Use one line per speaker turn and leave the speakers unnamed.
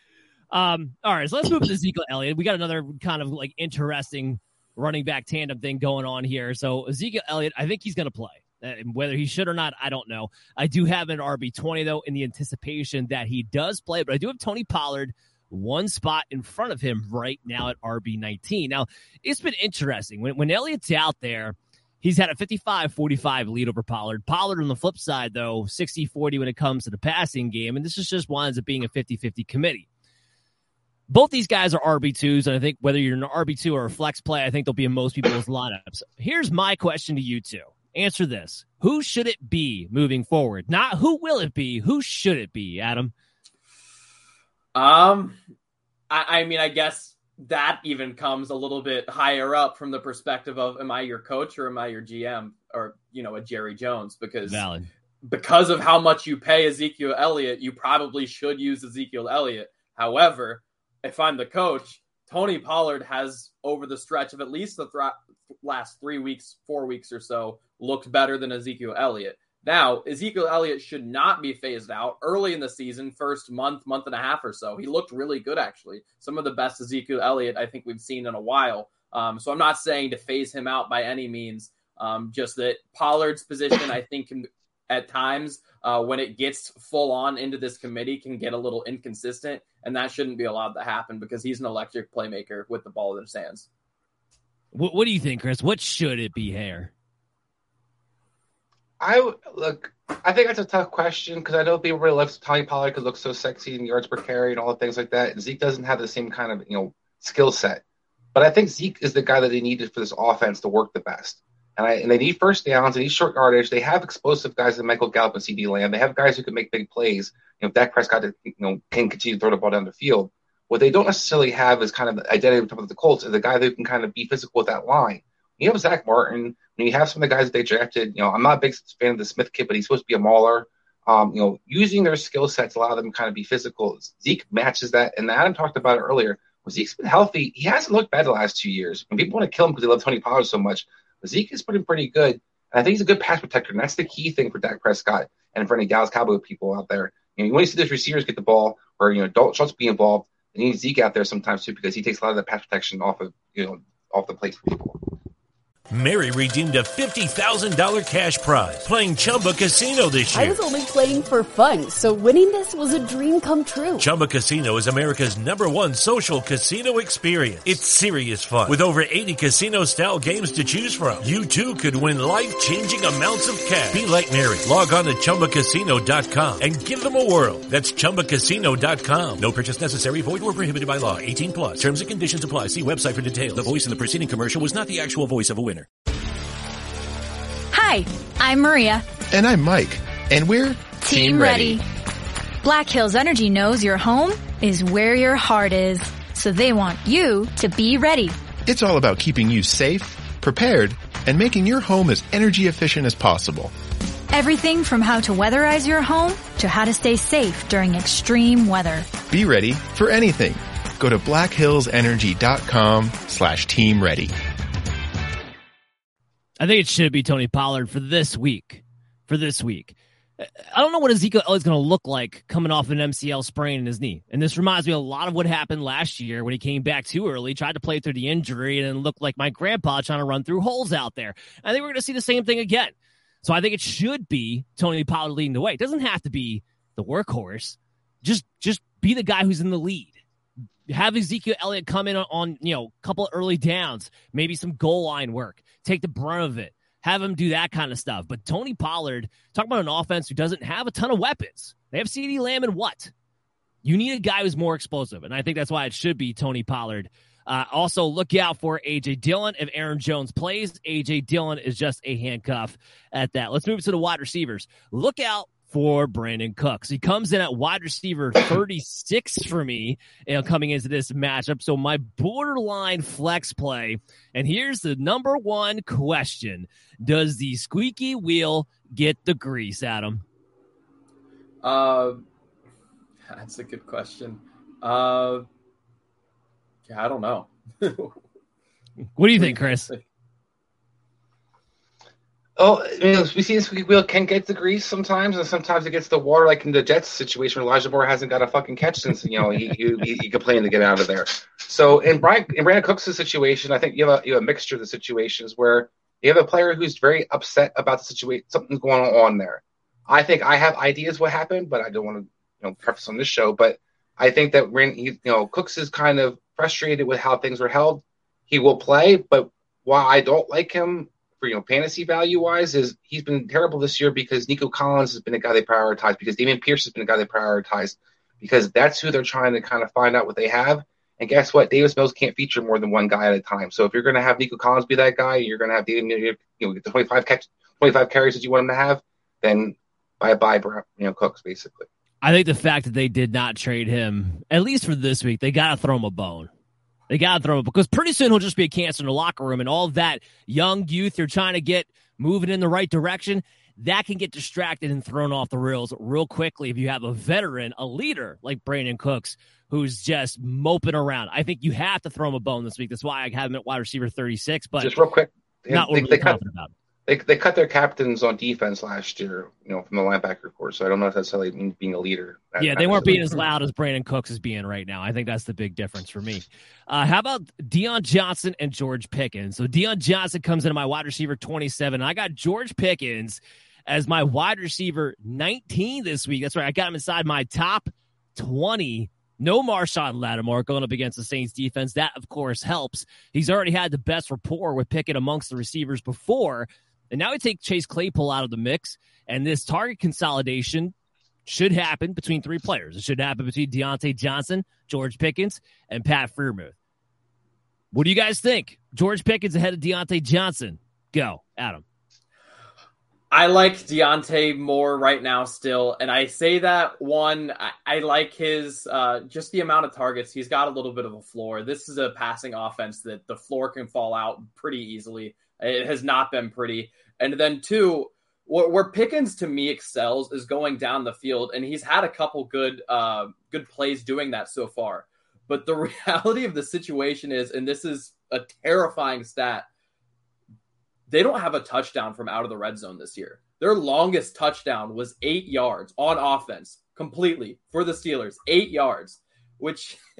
um. All right, so let's move to Ezekiel Elliott. We got another kind of like interesting running back tandem thing going on here. So Ezekiel Elliott, I think he's going to play. Uh, whether he should or not, I don't know. I do have an RB20 though in the anticipation that he does play, but I do have Tony Pollard one spot in front of him right now at RB19. Now, it's been interesting when when Elliott's out there. He's had a 55 45 lead over Pollard. Pollard on the flip side, though, 60 40 when it comes to the passing game. And this is just winds up being a 50 50 committee. Both these guys are RB2s. And I think whether you're an RB2 or a flex play, I think they'll be in most people's lineups. Here's my question to you two answer this Who should it be moving forward? Not who will it be, who should it be, Adam?
Um, I, I mean, I guess that even comes a little bit higher up from the perspective of am I your coach or am I your GM or you know a Jerry Jones because
Valid.
because of how much you pay Ezekiel Elliott, you probably should use Ezekiel Elliott. However, if I'm the coach, Tony Pollard has over the stretch of at least the th- last three weeks, four weeks or so, looked better than Ezekiel Elliott. Now, Ezekiel Elliott should not be phased out early in the season, first month, month and a half or so. He looked really good, actually. Some of the best Ezekiel Elliott I think we've seen in a while. Um, so I'm not saying to phase him out by any means. Um, just that Pollard's position, I think, can, at times uh, when it gets full on into this committee, can get a little inconsistent, and that shouldn't be allowed to happen because he's an electric playmaker with the ball in his hands.
What, what do you think, Chris? What should it be here?
I look. I think that's a tough question because I know people really love Tony Pollard because looks so sexy and yards per carry and all the things like that. And Zeke doesn't have the same kind of you know skill set, but I think Zeke is the guy that they needed for this offense to work the best. And, I, and they need first downs, they need short yardage. They have explosive guys like Michael Gallup and CeeDee Lamb. They have guys who can make big plays. You know, Dak Prescott you know can continue to throw the ball down the field. What they don't necessarily have is kind of the identity on top of the Colts is the guy who can kind of be physical with that line. You have Zack Martin, when you have some of the guys that they drafted, you know, I'm not a big fan of the Smith kid, but he's supposed to be a mauler. Um, you know, using their skill sets allow them to kind of be physical. Zeke matches that, and Adam talked about it earlier. When Zeke's been healthy, he hasn't looked bad the last two years. When people want to kill him because they love Tony Pollard so much, Zeke is pretty pretty good. And I think he's a good pass protector, and that's the key thing for Dak Prescott and for any Dallas Cowboy people out there. You know, you want to see those receivers get the ball, or you know, Dalton Schultz be involved. You need Zeke out there sometimes too because he takes a lot of the pass protection off of you know off the plate for people.
Mary redeemed a $50,000 cash prize playing Chumba Casino this year.
I was only playing for fun, so winning this was a dream come true.
Chumba Casino is America's number one social casino experience. It's serious fun. With over 80 casino style games to choose from, you too could win life changing amounts of cash. Be like Mary. Log on to ChumbaCasino.com and give them a whirl. That's ChumbaCasino.com. No purchase necessary. Void where prohibited by law. 18 plus. Terms and conditions apply. See website for details. The voice in the preceding commercial was not the actual voice of a winner.
Hi, I'm Maria.
And I'm Mike. And we're
Team, Ready. Black Hills Energy knows your home is where your heart is. So they want you to be ready.
It's all about keeping you safe, prepared, and making your home as energy efficient as possible.
Everything from how to weatherize your home to how to stay safe during extreme weather.
Be ready for anything. Go to blackhillsenergy.com slash team ready.
I think it should be Tony Pollard for this week. For this week. I don't know what Ezekiel Elliott's going to look like coming off an MCL sprain in his knee. And this reminds me a lot of what happened last year when he came back too early, tried to play through the injury, and looked like my grandpa trying to run through holes out there. I think we're going to see the same thing again. So I think it should be Tony Pollard leading the way. It doesn't have to be the workhorse. Just just be the guy who's in the lead. Have Ezekiel Elliott come in on, on you know a couple of early downs, maybe some goal line work, take the brunt of it have him do that kind of stuff. But Tony Pollard, talk about an offense who doesn't have a ton of weapons. They have CeeDee Lamb and what? You need a guy who's more explosive. And I think that's why it should be Tony Pollard. Uh, also, look out for A.J. Dillon. If Aaron Jones plays, A.J. Dillon is just a handcuff at that. Let's move to the wide receivers. Look out for Brandin Cooks. He comes in at wide receiver 36 for me you know, coming into this matchup. So my borderline flex play. And here's the number one question. Does the squeaky wheel get the grease, Adam?
Uh, that's a good question. Uh, yeah, I don't know.
what do you think, Chris?
Oh, you know, we see this wheel can get the grease sometimes, and sometimes it gets the water, like in the Jets situation Elijah Moore hasn't got a fucking catch since you know he he, he complained to get out of there. So in Brian in Brandin Cooks' situation, I think you have a you have a mixture of the situations where you have a player who's very upset about the situation, something's going on there. I think I have ideas what happened, but I don't want to you know preface on this show. But I think that when you know Cooks is kind of frustrated with how things were held, he will play. But while I don't like him for you know fantasy value wise is he's been terrible this year because Nico Collins has been a guy they prioritize because Dameon Pierce has been a guy they prioritize because that's who they're trying to kind of find out what they have. And guess what? Davis Mills can't feature more than one guy at a time. So if you're going to have Nico Collins be that guy, you're going to have David, you know, get the 25 catch, 25 carries that you want him to have, then bye bye, you know, Cooks basically.
I think the fact that they did not trade him, at least for this week, they got to throw him a bone. They got to throw him because pretty soon he'll just be a cancer in the locker room, and all that young youth you're trying to get moving in the right direction that can get distracted and thrown off the rails real quickly if you have a veteran, a leader like Brandin Cooks, who's just moping around. I think you have to throw him a bone this week. That's why I have him at wide receiver 36. But
just real quick,
not
they,
what
they,
we're
cut,
about.
They, they cut their captains on defense last year, you know, from the linebacker corps. So I don't know if that's how they mean being a leader.
Yeah, they weren't being as loud as Brandin Cooks is being right now. I think that's the big difference for me. Uh, how about Diontae Johnson and George Pickens? So Diontae Johnson comes into my wide receiver 27. I got George Pickens as my wide receiver 19 this week. That's right. I got him inside my top 20. No Marshon Lattimore going up against the Saints defense. That, of course, helps. He's already had the best rapport with Pickett amongst the receivers before. And now we take Chase Claypool out of the mix. And this target consolidation should happen between three players. It should happen between Diontae Johnson, George Pickens, and Pat Freiermuth. What do you guys think? George Pickens ahead of Diontae Johnson. Go, Adam.
I like Diontae more right now still, and I say that one. I, I like his uh, just the amount of targets. He's got a little bit of a floor. This is a passing offense that the floor can fall out pretty easily. It has not been pretty. And then two, where, Pickens to me excels is going down the field, and he's had a couple good uh, good plays doing that so far. But the reality of the situation is, and this is a terrifying stat they don't have a touchdown from out of the red zone this year. Their longest touchdown was eight yards on offense completely for the Steelers, eight yards, which